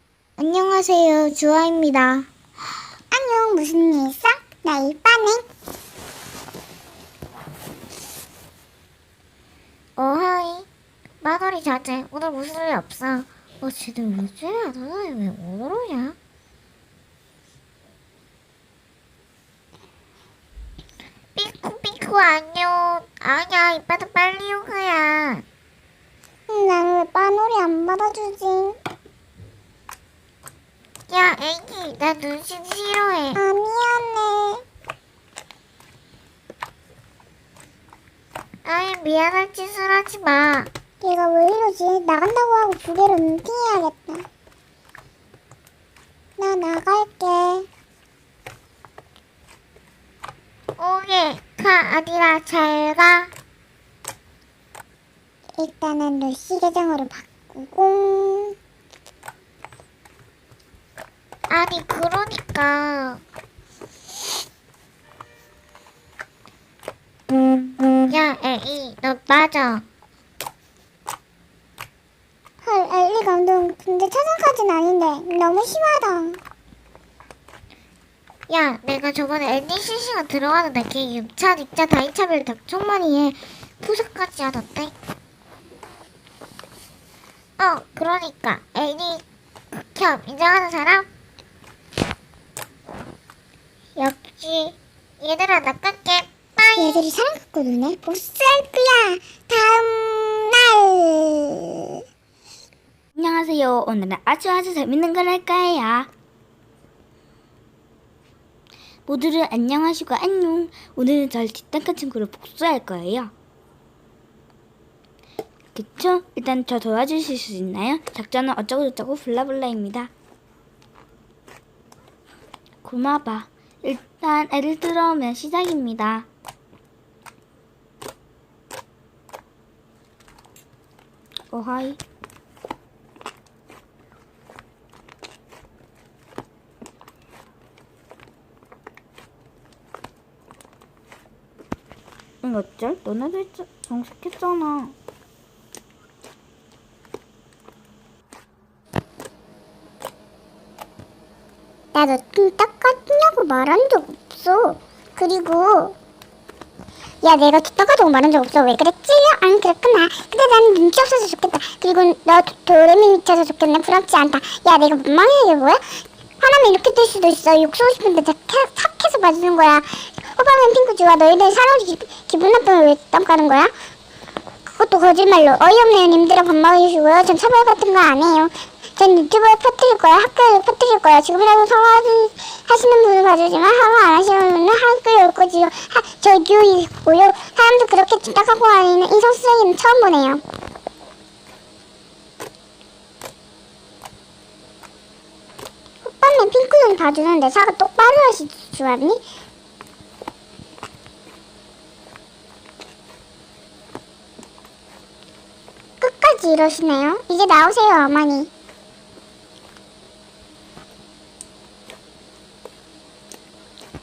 안녕하세요, 주아입니다. 안녕, 무슨 일 있어? 나 일빠네. 어, 하이. 마더리 자제, 오늘 무슨 일 없어? 어, 쟤들 왜 저래? 너네 왜못 오냐? 삐꾸, 안녕. 아니야, 이빠도 빨리 오가야. 음, 나는 왜 빠놀이 안 받아주지? 야, 애기, 나 눈신 싫어해. 아, 미안해. 아이, 미안할 짓을 하지 마. 얘가 왜 이러지? 나간다고 하고 두 개로 눈팅해야겠다. 나 나갈게. 오예, 가, 아니라 잘 가. 일단은 루시 계정으로 바꾸고. 아니, 그러니까. 야, 에이, 너 빠져. 헐, 엘리 감동. 근데 차장까진 아닌데. 너무 심하다. 야, 내가 저번에 NDCC가 들어가는데 걔 6차, 2차, 다이차별 덕총만이에 푸사까지 하던데? 어, 그러니까 애니 극혐 인정하는 사람? 역시 얘들아 나 끌게 빠이 얘들이 사람 갖고 노네? 복수할 거야. 다음 날. 안녕하세요. 오늘은 아주 아주 재밌는 걸 할 거예요. 모두들 안녕하시고 안녕. 오늘은 절 뒷담화 친구를 복수할 거예요. 그쵸? 일단 저 도와주실 수 있나요? 작전은 어쩌고저쩌고 블라블라입니다. 고마봐. 일단 애를 들어오면 시작입니다. 오하이. 응, 어쩔? 너네도 했, 정식했잖아. 나너 좀 닦았냐고 말한 적 없어. 그리고 야 내가 닦아도 말한 적 없어. 왜 그랬지? 안 그랬구나. 근데 난 눈치 없어서 좋겠다. 그리고 너 도- 도레미 미쳐서 좋겠네. 부럽지 않다. 야 내가 민망해 이게 뭐야? 화나면 이렇게 될 수도 있어. 욕 쏘고 싶은데 착해, 착해서 봐주는 거야. 호박은 핑크 좋아. 너희들 기, 기분 나쁘면 왜 땀까는 거야? 그것도 거짓말로. 어이없네요. 님들아 밥 먹으시고요. 전 처벌 같은 거 안 해요. 전 유튜브에 퍼뜨릴 거야 학교에 퍼뜨릴 거야 지금이라도 성화 하시는 분은 봐주지만 하고 안 하시는 분은 학교에 올 거지요 하, 저 유이고요. 사람들 그렇게 ጭ딱하고 다니는 쓰레기는 처음 보네요. 오빠는 핑크는 봐주는데 사과 똑바로 줄 알니? 끝까지 이러시네요. 이제 나오세요, 어머니.